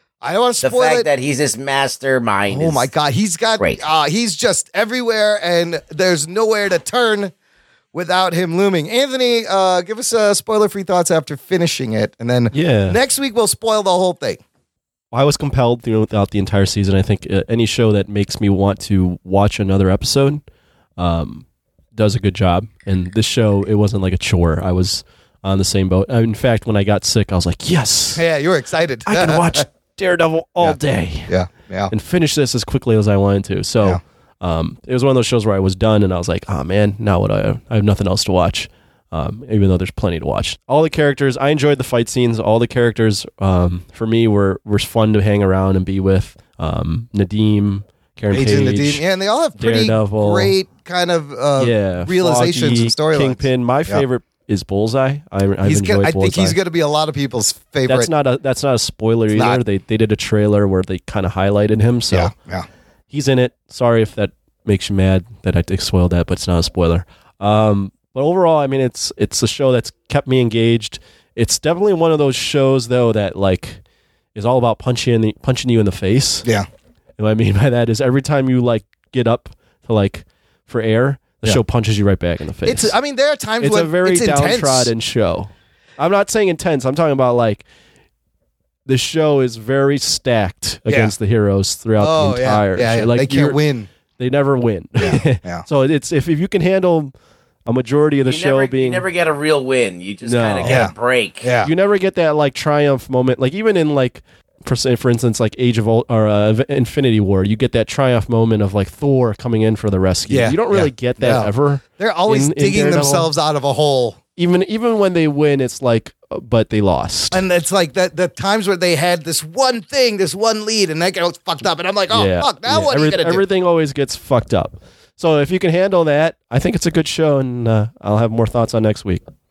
I don't want to The spoil fact it. that he's this mastermind. Oh is- my god, he's got Great. uh, he's just everywhere and there's nowhere to turn without him looming. Anthony, uh, give us uh, spoiler-free thoughts after finishing it and then Yeah. next week we'll spoil the whole thing. I was compelled throughout the entire season. I think uh, any show that makes me want to watch another episode um, does a good job. And this show, it wasn't like a chore. I was on the same boat. Uh, In fact, when I got sick, I was like, yes, Yeah, you're excited. I can watch Daredevil all day. Yeah, yeah. and finish this as quickly as I wanted to. So um, it was one of those shows where I was done and I was like, oh man, now what? do I, I have nothing else to watch. Um, even though there's plenty to watch, all the characters I enjoyed the fight scenes. All the characters um, for me were were fun to hang around and be with. Um, Nadim, Karen Page, Agent Nadim. Yeah, and they all have pretty Daredevil. great kind of uh, yeah, realizations and Foggy, storylines. Kingpin. My Yeah. favorite is Bullseye. I, I've He's enjoyed gonna, I Bullseye. think he's going to be a lot of people's favorite. That's not a that's not a spoiler either. not. They they did a trailer where they kind of highlighted him. So Yeah, yeah. he's in it. Sorry if that makes you mad that I did spoil that, but it's not a spoiler. Um, but overall, I mean, it's it's a show that's kept me engaged. It's definitely one of those shows though that like is all about punching in the, punching you in the face. Yeah. And what I mean by that is every time you like get up to like for air, the Yeah. show punches you right back in the face. It's I mean there are times it's when a very it's intense. downtrodden show. I'm not saying intense. I'm talking about like the show is very stacked Yeah. against the heroes throughout Oh, the yeah, entire. yeah, show. yeah. Like They can't you're- win. They never win. yeah. so it's if, if you can handle a majority of the you show never, being you never get a real win. You just No. kind of get Yeah. a break. you never get that like triumph moment. Like even in like for say, for instance, like Age of Ult- or uh, Infinity War, you get that triumph moment of like Thor coming in for the rescue. Yeah, you don't really yeah. get that No. ever. They're always in- in digging Daredevil. themselves out of a hole. Even even when they win, it's like, uh, but they lost. And it's like that the times where they had this one thing, this one lead, and that got fucked up. And I'm like, oh fuck, now what Every- are you gonna Everything always gets fucked up. So if you can handle that, I think it's a good show, and uh, I'll have more thoughts on next week. do?